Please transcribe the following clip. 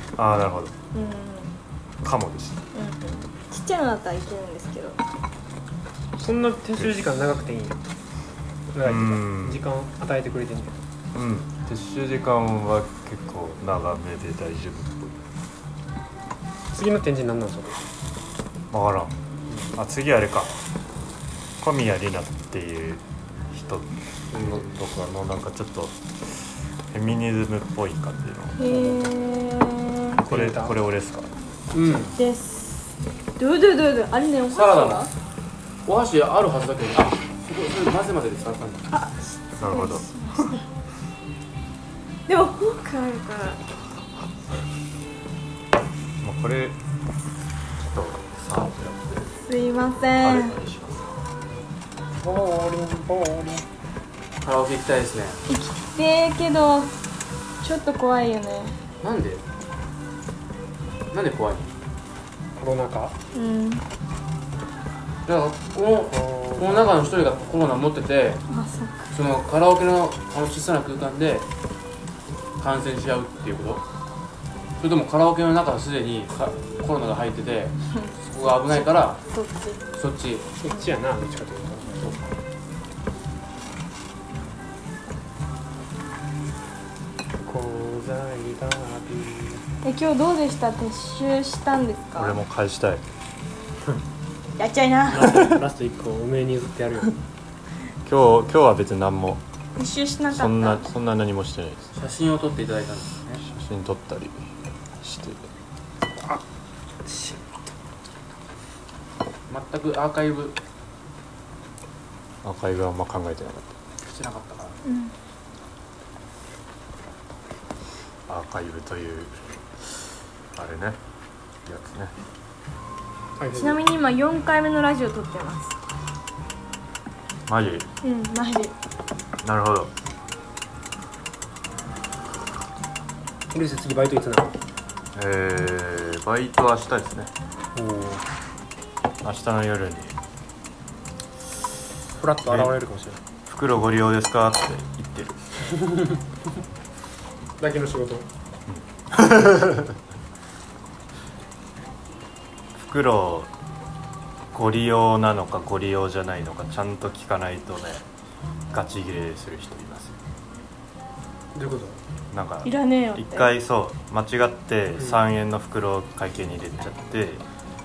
ああなるほどうんうんカモでしたちっちゃいのだったらいけるんですけどそんな撤収時間長くていいんや長いっていうか時間与えてくれてんねうん撤収時間は結構長めで大丈夫っ次の展示何なんですかぽいわからんあ次あれか小宮里奈っていう人のとかのなんかちょっとフェミニズムっぽい感じのへーこれフィルターこれ俺ですかですどうどうどうどうあれねお箸サラダはのお箸あるはずだけどあすごいそれ混ぜ混ぜで触ったんだなるほどでもフォークあるからまあ、これちょっとさすいまあせれんにしますボーリンボーリンカラオケ行きたいですね生きてーけどちょっと怖いよねなんでなんで怖いのコロナ禍うんだからこのこの中の一人がコロナ持っててまさかそのカラオケのあの小さな空間で感染し合うっていうことそれともカラオケの中はすでにかコロナが入って てそこが危ないからそっちそっちそっちやなどっちかというとこうざいだびえ今日どうでした撤収したんですか俺も返したいやっちゃいなラスト1個おめえに譲ってやるよ今日今日は別に何も撤収しなかったそんなそんな何もしてないです写真を撮っていただいたんですね写真撮ったりして全くアーカイブ赤いはあんま考えてなかっしてなかったからうんたアーカイブというあれねやつねちなみに今4回目のラジオ撮ってまマジすうんマジなるほどにルイス次バイトいつなのえー、バイトは明日ですね明日の夜にフラッと現れるかもしれない「袋ご利用ですか?」って言ってるだけの仕事袋ご利用なのかご利用じゃないのかちゃんと聞かないとねガチギレする人いますよどういうこなんかいらねえよって一回そう間違って3円の袋を会計に入れちゃって